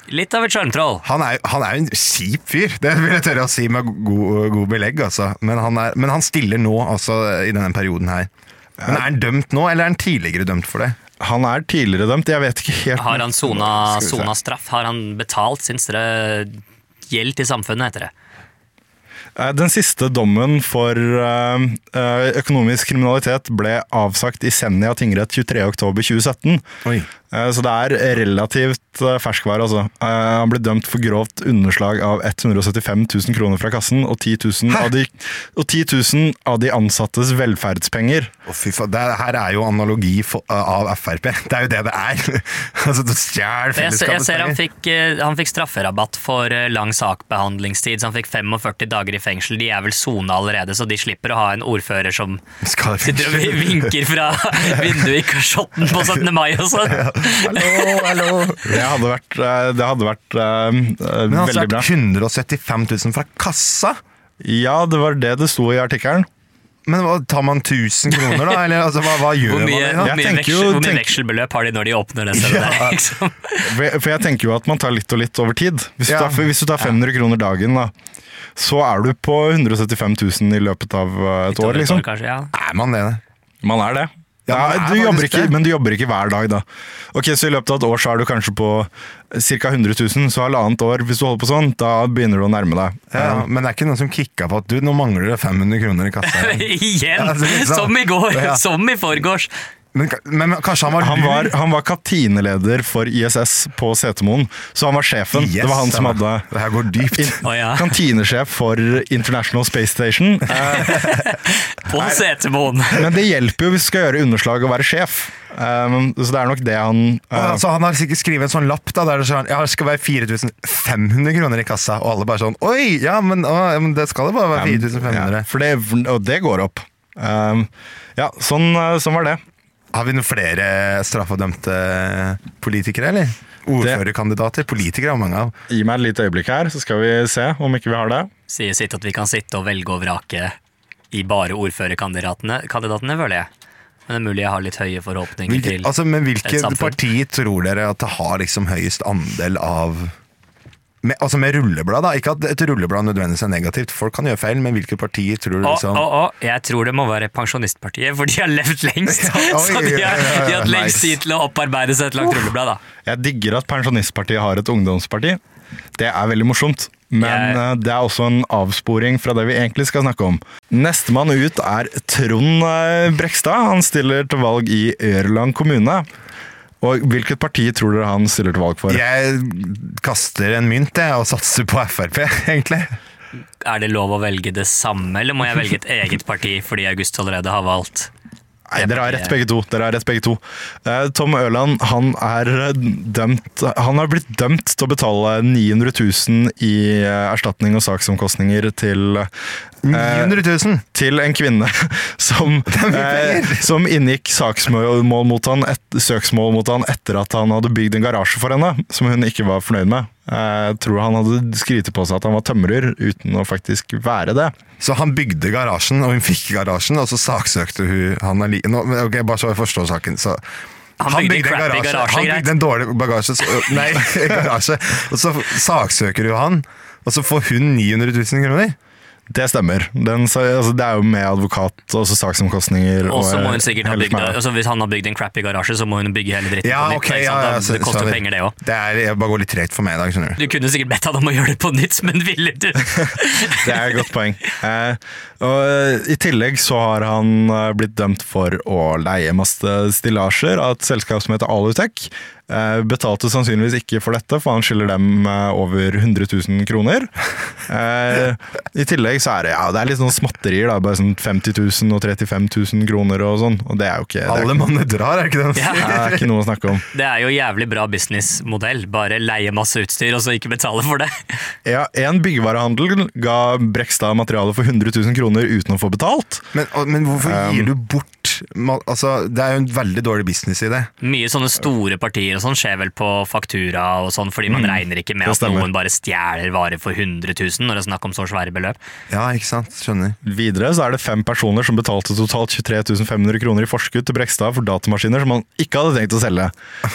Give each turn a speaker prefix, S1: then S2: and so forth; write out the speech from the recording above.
S1: Litt av et sjarmtroll.
S2: han han er en kjip fyr, det vil jeg tørre å si med god, god belegg. Altså. Men, han er, men han stiller nå, altså, i denne perioden her. Men Er han dømt nå, eller er han tidligere dømt for det?
S3: Han er tidligere dømt, jeg vet ikke helt
S1: Har han sona, sona straff? Har han betalt sin strø gjeld til samfunnet, heter det?
S3: Eh, Den siste dommen for eh, eh, økonomisk kriminalitet ble avsagt i Senja tingrett 23.10.2017. Eh, Så det er relativt eh, ferskvare, altså. Eh, Han ble dømt for grovt underslag av 175 000 kroner fra kassen og 10 000 av de, og 10 000 av de ansattes velferdspenger.
S2: Å, fy faen. Det er- her er jo analogi for, av Frp. Det er jo det det er. altså, Du stjeler
S1: Jeg ser, jeg ser han, fikk, han fikk strafferabatt for lang sakbehandlingstid, så han fikk 45 dager i fengsel. De er vel sona allerede, så de slipper å ha en ordfører som sitter og vinker fra vinduet i kasjotten på 17. mai og sånn.
S2: Hallo, hallo.
S3: Det hadde vært, eh, det hadde vært eh,
S2: Men han
S3: veldig bra.
S2: stjal 175 000 fra kassa!
S3: Ja, det var det det sto i artikkelen.
S2: Men hva, tar man 1000 kroner, da? Eller altså, hva, hva gjør
S1: mye,
S2: man? da?
S3: Jeg
S1: mye,
S3: jo-
S1: hvor mye
S3: tenk-
S1: vekselbeløp har de når de åpner det stedet der? Liksom?
S3: For jeg tenker jo at man tar litt og litt over tid. Hvis,
S2: Ja.
S3: du, tar, hvis du tar 500 kroner dagen, da, så er du på 175 000 i løpet av et
S1: år, liksom.
S3: år, liksom.
S1: kanskje, ja.
S2: Er man det?
S3: Man er det.
S2: Ja,
S3: Ja, du jobber ikke, men du jobber ikke hver dag, da. Ok, Så i løpet av et år så er du kanskje på ca. 100 000, så halvannet år, hvis du holder på sånn, da begynner du å nærme deg.
S2: Ja, men det er ikke noen som kicka på at du, nå mangler det 500 kroner i kassa.
S1: Igjen!
S2: Ja, sånn.
S1: Som i går!
S2: Ja.
S1: Som i forgårs!
S2: Men, men, men kanskje han var
S3: Han var, han var kantineleder for ISS på Setermoen, så han var sjefen.
S2: Yes,
S3: det var han som hadde
S2: Det her går dypt.
S3: in-
S1: oh, ja.
S3: kantinesjef for International Space Station.
S1: På Setermoen!
S3: Men det hjelper jo hvis du skal gjøre underslag og være sjef. Um, så det er nok det han uh,
S2: altså, han har sikkert skrevet en sånn lapp da, der det sånn, ja, det skal være 4500 kroner i kassa, og alle bare sånn Oi, ja, men, å, ja, men det skal det bare være 4500.
S3: ja, for det, Og det går opp. Um, ja, sånn, uh, sånn var det.
S2: Har vi noen flere straffedømte politikere, eller? Ordførerkandidater. Politikere har mange av.
S3: Gi meg et lite øyeblikk her, så skal vi se om ikke vi har det.
S1: Sier sitt at vi kan sitte og velge og vrake i bare ordførerkandidatene, kandidatene, føler jeg. Men det er mulig jeg har litt høye forhåpninger
S2: Hvilke,
S1: til
S2: altså, men
S1: et
S2: hvilket parti tror dere at det har liksom høyest andel av med, altså med rulleblad, da. Ikke at et rulleblad nødvendigvis er negativt, folk kan gjøre feil, men hvilke partier tror du liksom å,
S1: å, å. jeg tror det må være Pensjonistpartiet, for de har levd lengst.
S2: Ja, oi,
S1: så de har,
S2: ja, ja, ja,
S1: de har hatt lengst
S2: nice.
S1: tid til å opparbeide seg et langt rulleblad. da.
S3: Jeg digger at Pensjonistpartiet har et ungdomsparti. Det er veldig morsomt. Men
S1: Jeg-
S3: uh, det er også en avsporing fra det vi egentlig skal snakke om. Nestemann ut er Trond uh, Brekstad. Han stiller til valg i Ørland kommune. Og hvilket parti tror dere han stiller til valg for?
S2: Jeg kaster en mynt jeg, og satser på Frp, egentlig.
S1: Er det lov å velge det samme, eller må jeg velge et eget parti fordi August allerede har valgt?
S3: Nei, dere har rett begge to. Dere har rett begge to. Eh, Tom Ørland han er dømt Han har blitt dømt til å betale 900 000 i eh, erstatning og saksomkostninger til eh,
S2: 900 000!
S3: til en kvinne som, eh, som inngikk saksmål mot han et, søksmål mot han etter at han hadde bygd en garasje for henne, som hun ikke var fornøyd med. Jeg tror han hadde skrytt på seg at han var tømrer, uten å faktisk være det.
S2: Så han bygde garasjen, og hun fikk garasjen, og så saksøkte hun han er li Nå, ok, Bare så jeg forstår saken. Så
S1: Han bygde en garasje, garasje,
S2: han bygde en dårlig bagasje, så, nei, garasje, og så saksøker hun han, og så får hun 900 000 kroner.
S3: Det stemmer. Den, så, altså, det er jo med advokat, også saksomkostninger.
S1: Og så må
S3: eh,
S1: hun sikkert ha bygd altså Hvis han har bygd en crappy garasje, så må hun bygge hele dritten
S2: Ja,
S1: på nytt.
S2: ok, ja, ja, så-
S1: det koster
S2: så,
S1: penger, det òg.
S2: Det er, jeg bare går litt tregt for meg i dag, skjønner du.
S1: Du kunne sikkert bedt han om å gjøre det på nytt, men ville du?
S3: Det er et godt poeng. Eh, og eh, I tillegg så har han eh, blitt dømt for å leie masse stillasjer av et selskap som heter Alutech. Eh, betalte sannsynligvis ikke for dette, for han skylder dem over 100 000 kroner. Eh, I tillegg så er det, ja, det er litt sånn småtterier, da, bare sånn 50 000 og 35 000 kroner og sånn. Og det er jo ikke er,
S2: Alle manner drar, er det ikke det han
S1: Ja.
S3: det er ikke noe å snakke om.
S1: Det er jo jævlig bra businessmodell. Bare leie masse utstyr, og så ikke betale for det.
S3: Ja, En byggevarehandel ga Brekstad materiale for 100 000 kroner uten å få betalt.
S2: Men, men hvorfor
S3: Um,
S2: gir du bort altså, Det er jo en veldig dårlig business i det.
S1: Mye sånne store partier og sånn skjer vel på faktura og sånn, fordi man regner ikke med at noen bare stjeler varer for 100 000 når det er snakk om så svære beløp.
S2: Ja, ikke sant? Skjønner.
S3: Videre så er det fem personer som betalte totalt 23 500 kroner i forskudd til Brekstad for datamaskiner som han ikke hadde tenkt å selge.